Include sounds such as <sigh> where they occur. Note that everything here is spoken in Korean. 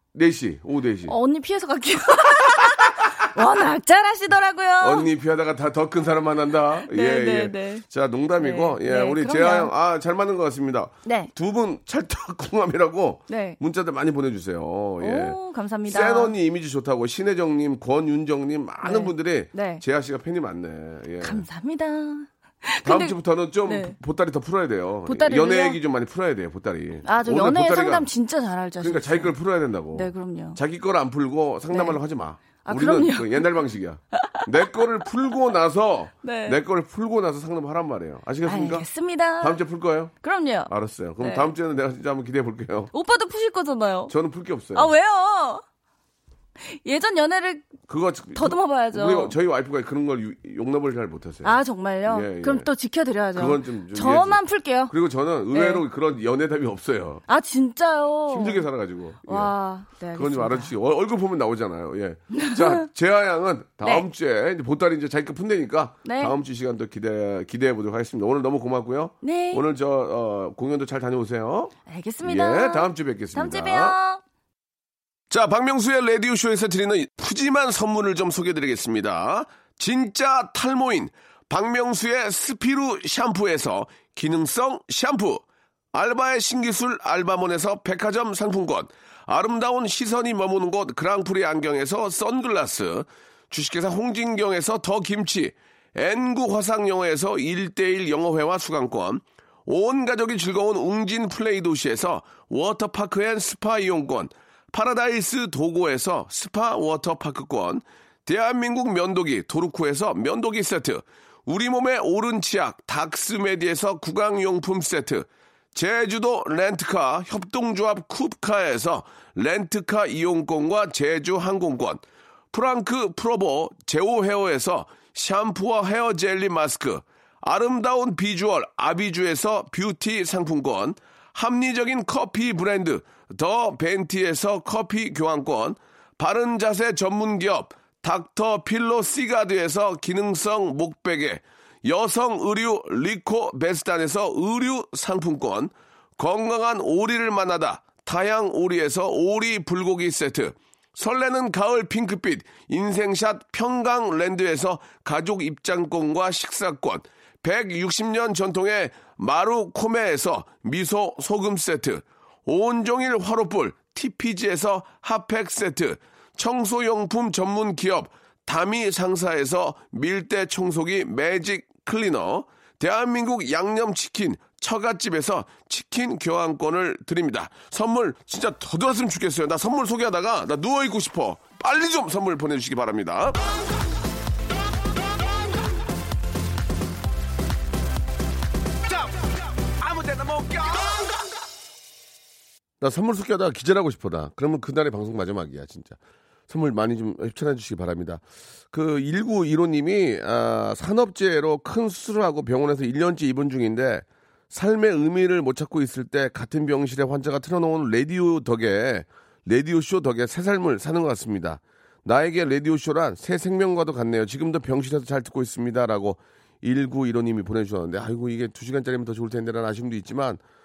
4시, 오후 4시. 어, 언니 피해서 갈게요. <laughs> 워낙 잘하시더라고요. 언니 피하다가 다 더 큰 사람 만난다. <laughs> 네, 예, 네, 예. 네. 자, 농담이고, 네, 예, 네, 우리 그럼요. 재하 형, 아, 잘 맞는 것 같습니다. 네. 두 분 찰떡궁합이라고 네. 문자들 많이 보내주세요. 예. 오 감사합니다. 센 언니 이미지 좋다고 신혜정님, 권윤정님 많은 네. 분들이 네. 재하 씨가 팬이 많네. 예. 감사합니다. 다음 근데- 주부터는 좀 네. 보따리 더 풀어야 돼요. 보따리를요? 연애 얘기 좀 많이 풀어야 돼요. 보따리. 아 저 오늘 연애 보따리가- 상담 진짜 잘 알죠. 그러니까 진짜. 자기 걸 풀어야 된다고. 네 그럼요. 자기 걸 안 풀고 상담하려고 하지 마. 아, 우리는 그럼요. 그 옛날 방식이야. 내 거를 풀고 나서 <laughs> 네. 내 거를 풀고 나서 상담하란 말이에요. 아시겠습니까? 알겠습니다. 다음 주에 아. 풀 거예요? 그럼요. 알았어요. 그럼 네. 다음 주에는 내가 진짜 한번 기대해 볼게요. 오빠도 푸실 거잖아요. 저는 풀 게 없어요. 아 왜요? 예전 연애를 그거 더듬어 봐야죠. 우리 저희 와이프가 그런 걸 유- 용납을 잘 못했어요. 아 정말요? 예, 예. 그럼 또 지켜드려야죠. 그건 좀- 좀 저만 풀게요. 그리고 저는 네. 의외로 그런 연애담이 없어요. 아 진짜요? 힘들게 살아가지고. 예. 어. 와, 네, 그건 좀 알겠습니다. 알아주시고 어, 얼굴 보면 나오잖아요. 예. <laughs> 자, 재하 양은 다음 네. 주에 이제 보따리 이제 자기가 푼다니까 네. 다음 주 시간 또 기대 기대해 보도록 하겠습니다. 오늘 너무 고맙고요. 네. 오늘 저 어, 공연도 잘 다녀오세요. 알겠습니다. 예, 다음 주에 뵙겠습니다. 다음 주에 봬요. 자, 박명수의 라디오 쇼에서 드리는 푸짐한 선물을 좀 소개드리겠습니다. 진짜 탈모인 박명수의 스피루 샴푸에서 기능성 샴푸, 알바의 신기술 알바몬에서 백화점 상품권, 아름다운 시선이 머무는 곳 그랑프리 안경에서 선글라스, 주식회사 홍진경에서 더 김치, N구 화상영어에서 1대1 영어회화 수강권, 온 가족이 즐거운 웅진 플레이 도시에서 워터파크 앤 스파 이용권, 파라다이스 도고에서 스파 워터파크권, 대한민국 면도기 도루쿠에서 면도기 세트, 우리 몸의 오른 치약 닥스메디에서 구강용품 세트, 제주도 렌트카 협동조합 쿱카에서 렌트카 이용권과 제주 항공권, 프랑크 프로보 제오 헤어에서 샴푸와 헤어 젤리 마스크, 아름다운 비주얼 아비주에서 뷰티 상품권, 합리적인 커피 브랜드 더 벤티에서 커피 교환권, 바른 자세 전문 기업 닥터 필로 시가드에서 기능성 목베개, 여성 의류 리코 베스탄에서 의류 상품권, 건강한 오리를 만나다 타양 오리에서 오리 불고기 세트, 설레는 가을 핑크빛 인생샷 평강랜드에서 가족 입장권과 식사권 160년 전통의 마루코메에서 미소 소금 세트 온종일 화로불 TPG에서 핫팩 세트 청소용품 전문 기업 다미 상사에서 밀대 청소기 매직 클리너 대한민국 양념치킨 처갓집에서 치킨 교환권을 드립니다. 선물 진짜 더 들었으면 좋겠어요. 나 선물 소개하다가 나 누워있고 싶어. 빨리 좀 선물 보내주시기 바랍니다. 나 선물 소개하다가 기절하고 싶어 나. 그러면 그날의 방송 마지막이야 진짜. 선물 많이 좀 협찬해 주시기 바랍니다. 그 1915님이 아, 산업재해로 큰 수술을 하고 병원에서 1년째 입원 중인데 삶의 의미를 못 찾고 있을 때 같은 병실에 환자가 틀어놓은 라디오 덕에 라디오 쇼 덕에 새 삶을 사는 것 같습니다. 나에게 라디오쇼란 새 생명과도 같네요. 지금도 병실에서 잘 듣고 있습니다. 라고 1915님이 보내주셨는데, 아이고, 이게 두시간짜리면더 좋을 텐데라는 아쉬움도 있지만,